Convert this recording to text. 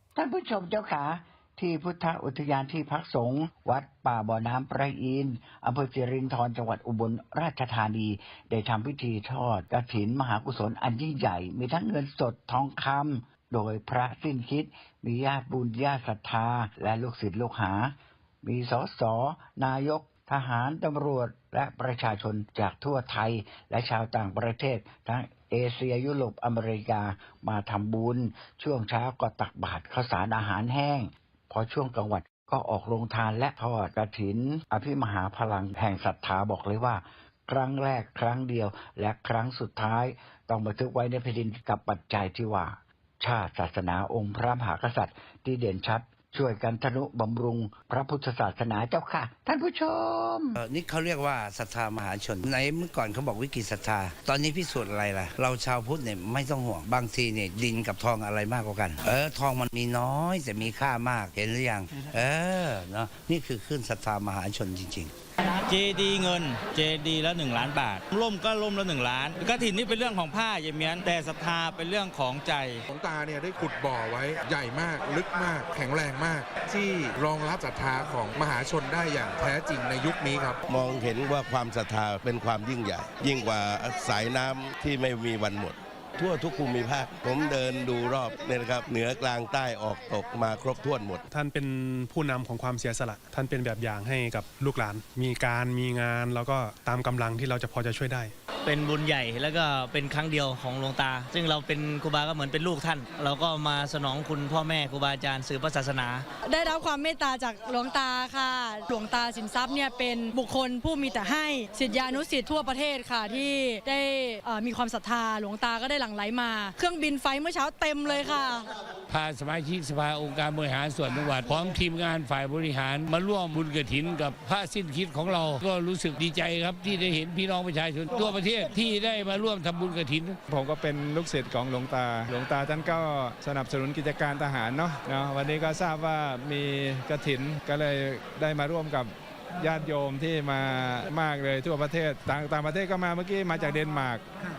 ท่านผู้ชมเจ้าขาที่พุทธอุทยานที่พักสงฆ์วัดป่าบ่อน้ำประอินอำเภอสิรินธรจังหวัดอุบลราชธานี ได้ทำพิธีทอดกฐินมหากุศลอันยิ่งใหญ่ มีทั้งเงินสดทองคำโดยพระสิ้นคิด มีญาติบุญญาติศรัทธา และลูกศิษย์ลูกหา มีสสนายก ทหารตำรวจและประชาชนจากทั่วไทยและชาวต่างประเทศ ทั้งเอเชียยุโรปอเมริกามาทำบุญ ช่วงเช้าก็ตักบาตรข้าวสารอาหารแห้ง พอช่วงกลางวันก็ออกโรงทานและทอดกระถิน อภิมหาพลังแห่งศรัทธาบอกเลยว่า ครั้งแรกครั้งเดียวและครั้งสุดท้าย ต้องบันทึกไว้ในแผ่นดินกับปัจจัยที่ว่า ชาติศาสนาองค์พระมหากษัตริย์ที่เด่นชัด ช่วยกันทนุบำรุงพระพุทธศาสนาเจ้าค่ะ ท่านผู้ชมเอ่อนี่เขาเรียกว่าศรัทธามหาชนในเมื่อก่อนเขาบอกวิกฤตศรัทธา ตอนนี้พิสูจน์อะไรล่ะ เราชาวพุทธเนี่ยไม่ต้องห่วงบางทีเนี่ยดินกับทองอะไรมากกว่ากัน เออทองมันมีน้อยแต่มีค่ามากเห็นหรือยัง เออเนาะนี่คือขึ้นศรัทธามหาชนจริง ๆ เจดีเงินเจดีละ 1 ล้านบาท ร่มก็ร่มละ 1 ล้านกฐินนี่เป็นเรื่องของผ้าเยเมียน แต่ศรัทธาเป็นเรื่องของใจ หลวงตาเนี่ยได้ขุดบ่อไว้ใหญ่มากลึกมาก แข็งแรงมาก ที่รองรับศรัทธาของมหาชนได้อย่างแท้จริงในยุคนี้ครับ มองเห็นว่าความศรัทธาเป็นความยิ่งใหญ่ ยิ่งกว่าสายน้ำที่ไม่มีวันหมด ทั่วทุกภูมิภาค ผมเดินดูรอบเนี่ยนะครับ เหนือกลางใต้ออกตกมาครบถ้วนหมด ท่านเป็นผู้นำของความเสียสละ ท่านเป็นแบบอย่างให้กับลูกหลาน มีการมีงานแล้วก็ตามกำลังที่เราจะพอจะช่วยได้ เป็นบุญใหญ่แล้วก็เป็นครั้งเดียวของหลวงตา ซึ่งเราเป็นครูบาก็เหมือนเป็นลูกท่าน เราก็มาสนองคุณพ่อแม่ครูบาอาจารย์สื่อพระศาสนา ได้รับความเมตตาจากหลวงตาค่ะ หลวงตาสินทรัพย์เนี่ยเป็นบุคคลผู้มีแต่ให้สิทธิานุสิทธิ์ทั่วประเทศค่ะที่ได้เอ่อมีความศรัทธาหลวงตาก็ได้หลั่งไหลมา เครื่องบินไฟเมื่อเช้าเต็มเลยค่ะ พาสมาชิกสภาองค์การบริหารส่วนจังหวัดพร้อมทีมงานฝ่ายบริหารมาร่วมบุญกระถินกับพระสิ้นคิดของเรา ก็รู้สึกดีใจครับที่ได้เห็นพี่น้องประชาชนทั่วประเทศที่ได้มาร่วมทำบุญกระถิน ผมก็เป็นลูกศิษย์ของหลวงตา หลวงตาท่านก็สนับสนุนกิจการทหารเนาะเนาะวันนี้ก็ทราบว่ามีกระถินก็เลยได้มาร่วมกับญาติโยมที่มามากเลยทั่วประเทศต่างต่างประเทศก็มาเมื่อกี้มาจากเดนมาร์ก